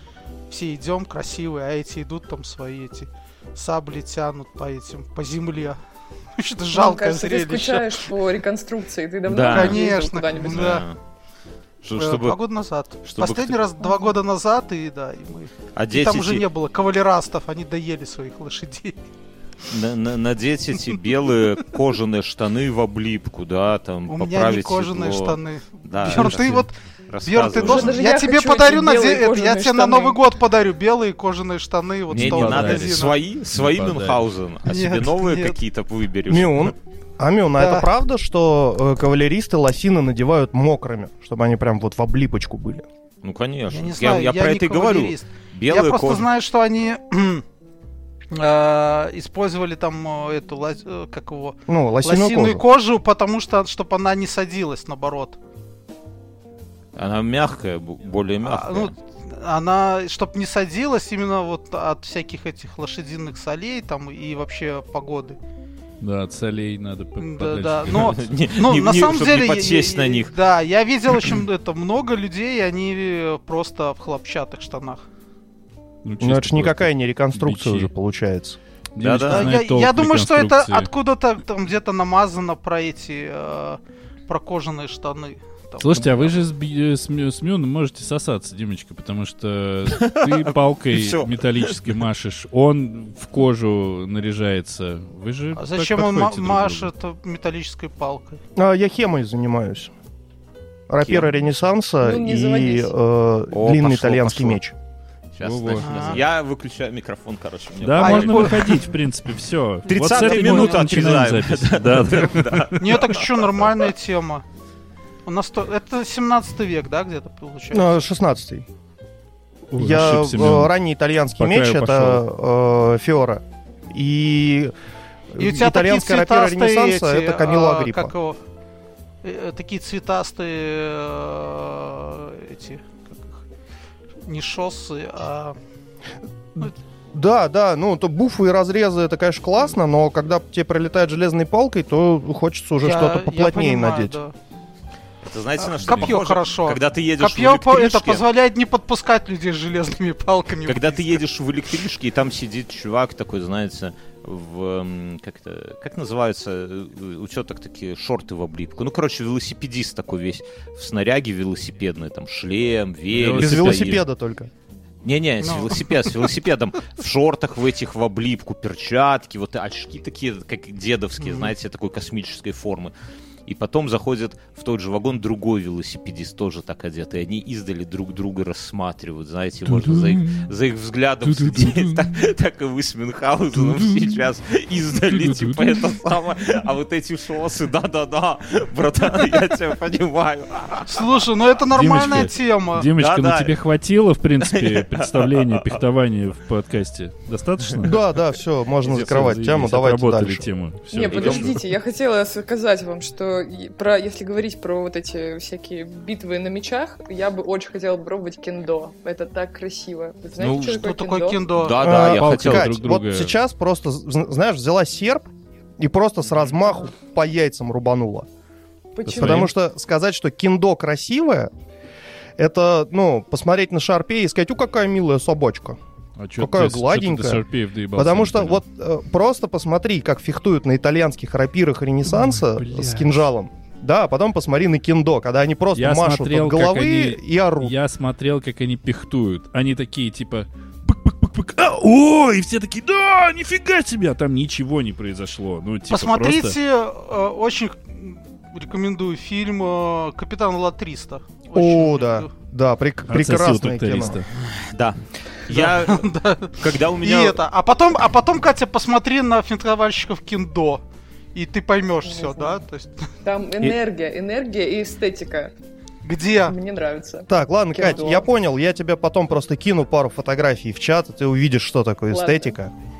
все идем красивые, а эти идут там свои эти сабли тянут по этим, по земле. Что-то Мне жалкое кажется, ты зрелище. скучаешь по реконструкции. Ты давно Да. не ездил Конечно. куда-нибудь. Да. А, Что- Э, чтобы... Два года назад. чтобы Последний кто- раз два года назад, и да, и мы. А И дети там уже те- не было кавалерастов, они доели своих лошадей. на- на- надеть эти белые кожаные штаны в облипку, да, там У меня не поправить А, ну, кожаные седло. штаны. Да, Бьёрн, это ты же- вот Бьерн, ты рассказывай. должен... Даже я я тебе хочу подарю, эти на белые де- это, я кожаные тебе на штаны. Новый год подарю белые кожаные штаны вот Не, с не того надо. магазина. Свои, свои подарит. Мюнхгаузен, а себе Нет, новые нет. какие-то выберешь. Мюн. А Мюн, а Да. это правда, что э, кавалеристы лосины надевают мокрыми, чтобы они прям вот в облипочку были? Ну, конечно. Я не знаю, я, про не это и говорю. кавалерист. Белая я просто кожа. знаю, что они э, использовали там э, эту лось- э, как его Ну, лосиную, кожу. лосиную кожу, потому что чтобы она не садилась, наоборот. Она мягкая, бу- более А, мягкая. ну, она, чтобы не садилась именно вот от всяких этих лошадиных солей там и вообще погоды. Да, от солей надо по- Да, да. подальше. Но Не- Ну, не- на не- самом чтобы не деле... я- подсесть я- на них. Да, я видел очень это, много людей, и они э, просто в хлопчатых штанах. Ну, это же никакая не реконструкция бичи. уже получается. Да-да. Да, ну, Да, я, я думаю, что это откуда-то там где-то намазано про эти... э, про кожаные штаны. Там. Слушайте, а вы же с, Би- э, с Мю- с Мюном можете сосаться, Димочка, потому что ты палкой Всё. металлически машешь, он в кожу наряжается. Вы Ну, же А так зачем он ма- подходите друг к другу. машет металлической палкой? А, я хемой занимаюсь. Рапира Ренессанса Ну, не и заводись. э, О, длинный пошло, итальянский пошло. меч. Сейчас Во-во. начнём. А. Я выключаю микрофон, короче. у Ну меня Да, палец. можно выходить, в принципе, все. 30-я минута отрезаем. Да, да. Не, так что, нормальная тема. У нас то... Это 17 век, да, где-то получается? Э, 16-й. Ой, я ошибся, э, Мюн. ранний итальянский Пока меч я это э, Фиора. И, И у тебя итальянская такие рапира цветастые Ренессанса эти, это Камила а, Агриппа. как его? Э, э, такие цветастые э, эти, как их, не шоссы, а... Да, да, ну то буфы и разрезы это, конечно, классно, но когда тебе прилетает железной палкой, то хочется уже Я- что-то я поплотнее понимаю, надеть. да. Это знаете, на что Копье похоже? хорошо. Когда ты едешь Копье в по- это электричке- позволяет не подпускать людей с железными палками. Когда ты едешь в электричке, и там сидит чувак такой, знаете, в... м, Как, это, как называется? э, У чего так такие шорты в облипку? Ну, короче, велосипедист такой весь в снаряге велосипедный, там шлем, велик. Без стоит. велосипеда только. Не-не, с Ну. велосипед, с велосипедом. В шортах в этих, в облипку, перчатки, вот и очки такие, как дедовские, Мгм. знаете, такой космической формы. И потом заходит в тот же вагон другой велосипедист, тоже так одетый. И они издали друг друга рассматривают, знаете, можно за их, за их взглядом следить. Так, так и вы с Мюнхгаузеном сейчас издали, типа, это самое. А вот эти шоссы, да-да-да, братан, я тебя понимаю. Слушай, ну это нормальная Димочка, тема. Димочка, Да-да. ну тебе хватило, в принципе, представления пихтования в подкасте? Достаточно? Да, да, все, можно Всё, закрывать тему, заебись, давайте отработали дальше. тему. Всё, Не, идём. подождите, я хотела сказать вам, что и- про, если говорить про вот эти всякие битвы на мечах, я бы очень хотела пробовать кендо. Это так красиво. Вы знаете, Ну, что, Что такое такое кендо? киндо? Да-да, А, я палка. хотел... друг Кать, друга. вот сейчас просто, зн- знаешь, взяла серп и просто с размаху по яйцам рубанула. Почему? Потому что сказать, что киндо красивое, это, ну, посмотреть на шарпе и сказать, у, какая милая собачка. А чё какая ты- чё ты гладенькая. до Шарпеев доебался, Потому не что понял? вот э, просто посмотри, как фехтуют на итальянских рапирах Ренессанса Ой, блядь. с кинжалом. Да, а потом посмотри на киндо, когда они просто Я машут смотрел, от как головы они- и орут. Я смотрел, как они пихтуют. Они такие, типа... пык-пык-пык-пык, а, о, и все такие, да, нифига себе, а там ничего не произошло. Ну, типа, просто- Посмотрите, э, очень м, рекомендую фильм э, «Капитан Латриста». О, да, да, прек- Отсосил прекрасное кино. тракториста. Да. Я, когда у И меня... это. А потом, а потом, Катя, посмотри на финтровальщиков киндо. И ты поймешь Не все, да? знаю. То есть, Там энергия, энергия и эстетика. где? Мне нравится. Так, ладно, Кать, Киндо. я понял, я тебе потом просто кину пару фотографий в чат, и ты увидишь, что такое Ладно. эстетика.